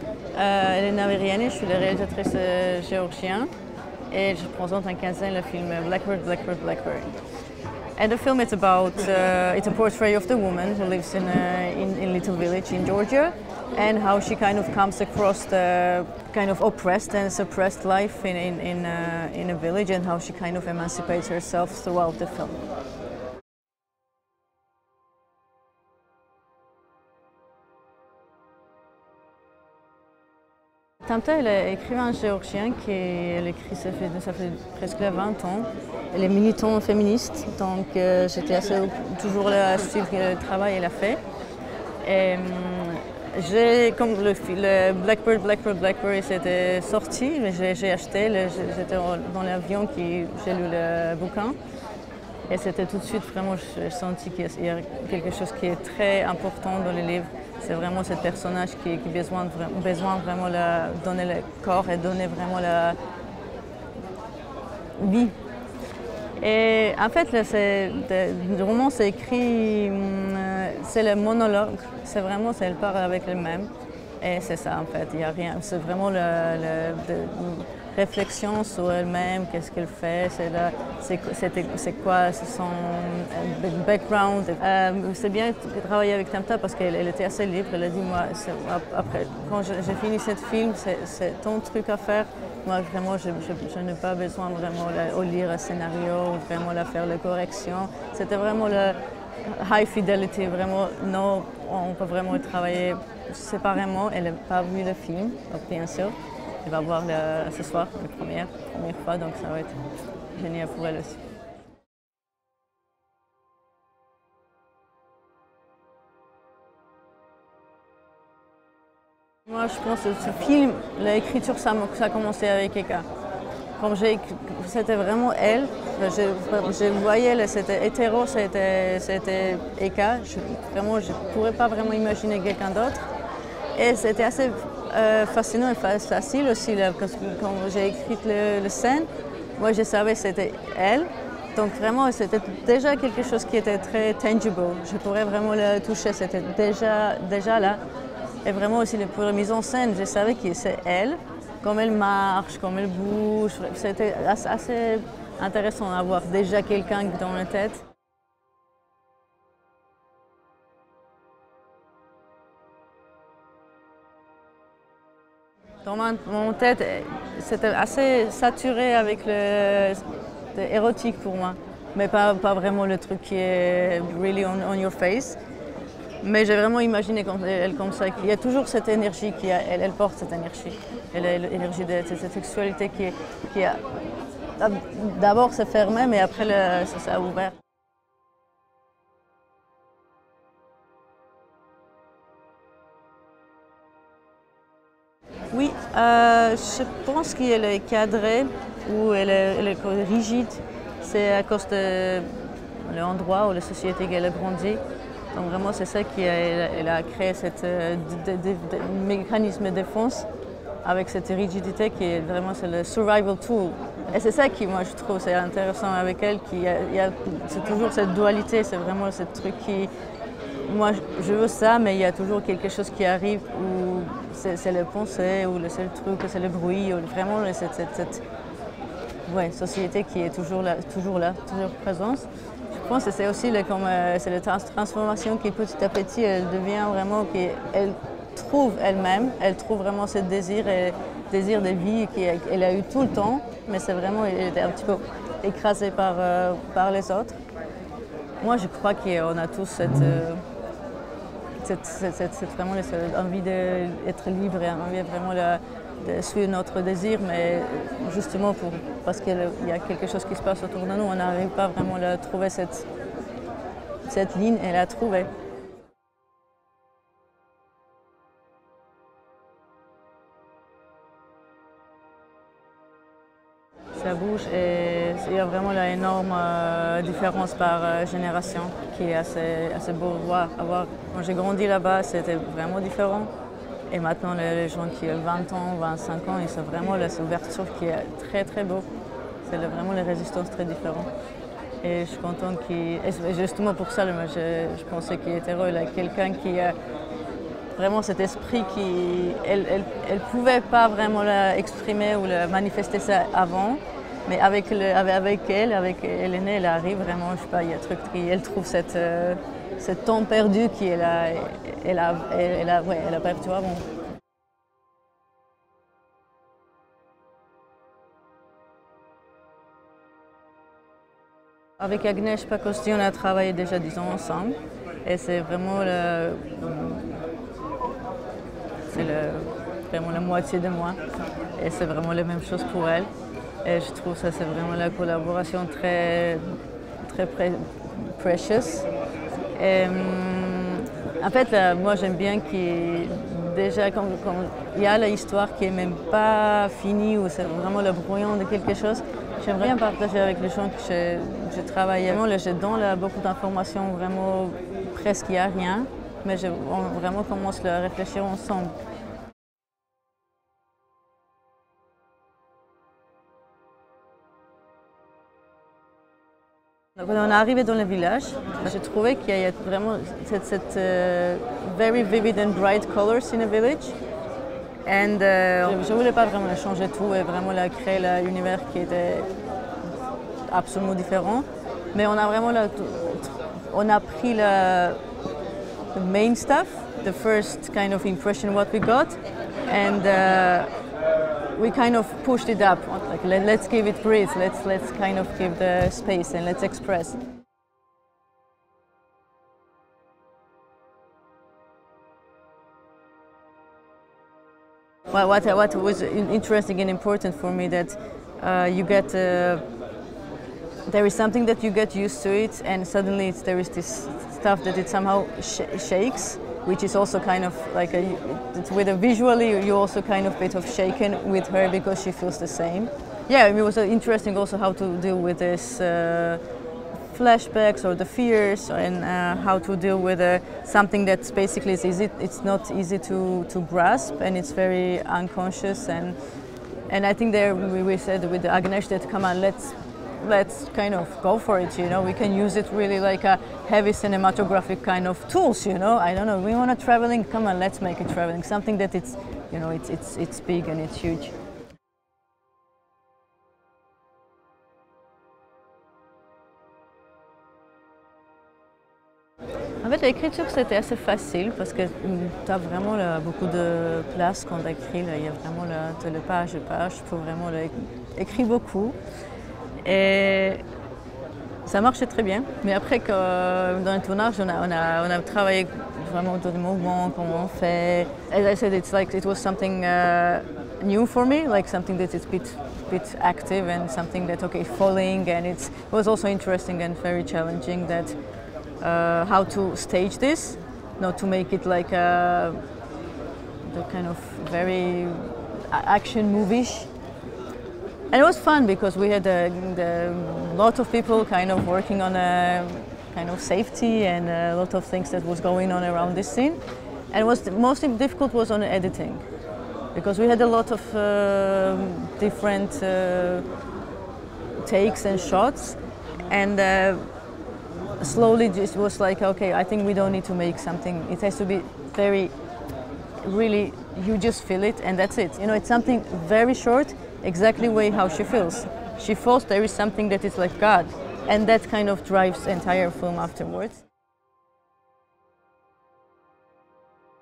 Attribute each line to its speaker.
Speaker 1: euh, Elena Viriani, je suis la réalisatrice euh, géorgienne et je présente en le film Blackbird, Blackbird, Blackbird. And the film is about, uh, it's a portrait of the woman who lives in a in, in little village in Georgia and how she kind of comes across the kind of oppressed and suppressed life in, in, in, uh, in a village and how she kind of emancipates herself throughout the film. Tamta, elle est écrivain géorgien qui elle écrit, ça fait, presque 20 ans. Elle est militante féministe, donc euh, j'étais toujours là à suivre le travail qu'elle a fait. Hum, j'ai, comme le, le, Blackbird, Blackbird, Blackbird, c'était sorti, mais j'ai acheté, j'étais dans l'avion, j'ai lu le bouquin. Et c'était tout de suite vraiment, j'ai senti qu'il y a quelque chose qui est très important dans les livres. C'est vraiment ce personnage qui, a besoin, besoin vraiment de donner le corps et donner vraiment la vie. Et en fait, le roman, c'est écrit, hum, c'est le monologue. C'est vraiment, elle parle avec elle-même. Et c'est ça, en fait. Il n'y a rien. C'est vraiment le, réflexion sur elle-même, qu'est-ce qu'elle fait, c'est quoi son euh, background. Euh, c'est bien de travailler avec Tamta parce qu'elle était assez libre. Elle a dit, moi, après, quand j'ai fini ce film, c'est ton truc à faire. Moi, vraiment, je, n'ai pas besoin vraiment de lire un scénario, vraiment de faire les corrections. C'était vraiment le high fidelity, vraiment, non, on peut vraiment travailler séparément. Elle n'a pas vu le film, bien sûr. Elle va voir ce soir, la première, première fois, donc ça va être génial pour elle aussi. Moi, je pense que ce film, l'écriture, ça, ça a commencé avec Eka. Comme c'était vraiment elle, je, voyais, c'était hétéro, c'était Eka. Vraiment, je ne pourrais pas vraiment imaginer quelqu'un d'autre. Et c'était assez euh, fascinant et facile aussi, parce que quand j'ai écrit le, scène, moi je savais que c'était elle. Donc vraiment, c'était déjà quelque chose qui était très tangible. Je pourrais vraiment la toucher, c'était déjà, déjà là. Et vraiment aussi pour la mise en scène, je savais que c'est elle, comme elle marche, comme elle bouge. C'était assez intéressant d'avoir déjà quelqu'un dans la tête. Dans mon tête, c'était assez saturé avec le, érotique pour moi, mais pas, pas, vraiment le truc qui est really on, your face. Mais j'ai vraiment imaginé comme, elle comme ça. Il y a toujours cette énergie, qui elle, elle, porte cette énergie. Elle l'énergie de cette sexualité qui, qui a. D'abord c'est fermé, mais après ça a ouvert. Oui, euh, je pense qu'elle est cadrée ou elle est, rigide. C'est à cause de l'endroit où la société qu'elle a grandi. Donc vraiment, c'est ça qui a, créé ce euh, mécanisme de défense avec cette rigidité qui est vraiment le survival tool. Et c'est ça qui, moi, je trouve, c'est intéressant avec elle, c'est toujours cette dualité, c'est vraiment ce truc qui, moi, je veux ça, mais il y a toujours quelque chose qui arrive c'est le pensée, ou le seul truc, c'est le bruit, ou vraiment cette, société qui est toujours là, toujours là, toujours présente. Je pense que c'est aussi comme, euh, c'est la transformation qui petit à petit, elle devient vraiment, qu'elle trouve elle-même, elle trouve vraiment ce désir, désir de vie qu'elle a eu tout le temps, mais c'est vraiment, elle était un petit peu écrasée par, euh, par les autres. Moi, je crois qu'on a tous cette... Euh, c'est vraiment envie d'être libre et envie vraiment de suivre notre désir, mais justement pour, parce qu'il y a quelque chose qui se passe autour de nous, on n'arrive pas vraiment à trouver cette, cette ligne et la trouver. Ça bouge et il y a vraiment une énorme euh, différence par euh, génération qui est assez, assez beau de voir. Quand j'ai grandi là-bas, c'était vraiment différent. Et maintenant, les, gens qui ont 20 ans, 25 ans, ils sont vraiment la ouverture qui est très très beau. C'est vraiment les résistances très différentes. Et je suis contente qu'il. Justement pour ça, je, je pensais qu'il était heureux. A quelqu'un qui, vraiment cet esprit qui, elle, elle, pouvait pas vraiment l'exprimer ou le manifester ça avant, mais avec, le, avec, elle, avec Hélène, elle arrive vraiment, je sais pas, il y a un truc elle trouve cette, euh, ce temps perdu qu'elle a, elle a, elle ouais, elle a perdu, bon. Avec Agnès Pacosti, on a travaillé déjà 10 ans ensemble et c'est vraiment le, c'est vraiment la moitié de moi et c'est vraiment la même chose pour elle. Et je trouve ça c'est vraiment la collaboration très très precious. Et, hum, en fait, moi j'aime bien qu'il déjà quand, il y a l'histoire qui est même pas finie ou c'est vraiment le brouillon de quelque chose, j'aimerais bien partager avec les gens que je, travaille. Vraiment, je donne beaucoup d'informations, vraiment presque il n'y a rien, mais on vraiment commence à réfléchir ensemble. Quand on est arrivé dans le village, j'ai trouvé qu'il y a vraiment cette, cette uh, very vivid and bright colors in the village. And, uh, je ne voulais pas vraiment changer tout et vraiment créer l'univers qui était absolument différent. Mais on a vraiment on a pris le, main stuff, the first kind of impression what we got, and uh, we kind of pushed it up. Like let, us give it breathe. Let's let's kind of give the space and let's express. Well, what what was interesting and important for me that uh, you get. Uh, there is something that you get used to it, and suddenly there is this stuff that it somehow sh shakes, which is also kind of like a, with a visually you're also kind of bit of shaken with her because she feels the same. Yeah, it was interesting also how to deal with this uh, flashbacks or the fears and uh, how to deal with uh, something that's basically is easy, it's not easy to, to grasp and it's very unconscious and and I think there we, we said with Agnesh that come on let's let's kind of go for it, you know. We can use it really like a heavy cinematographic kind of tools, you know. I don't know, we want a traveling, come on, let's make it traveling. Something that it's, you know, it's, it's, it's big and it's huge. En fait, l'écriture, c'était assez facile parce que tu as vraiment beaucoup de place quand tu écris. il y a vraiment le, le page, page, il faut vraiment écrire beaucoup. Et ça marchait très bien. Mais après, que, dans le tournage, on a, travaillé vraiment autour du mouvement, comment on fait. As I said, it's like it was something uh, new for me, like something that is a bit, bit active and something that, okay, falling. And it was also interesting and very challenging that uh, how to stage this, not to make it like a the kind of very action movie and it was fun because we had a, a lot of people kind of working on a kind of safety and a lot of things that was going on around this scene. And it was most difficult was on editing because we had a lot of uh, different uh, takes and shots. And uh, slowly it was like okay I think we don't need to make something. It has to be very really you just feel it and that's it. You know it's something very short exactly way how she feels. She feels there is something that is like God, and that kind of drives the entire film afterwards.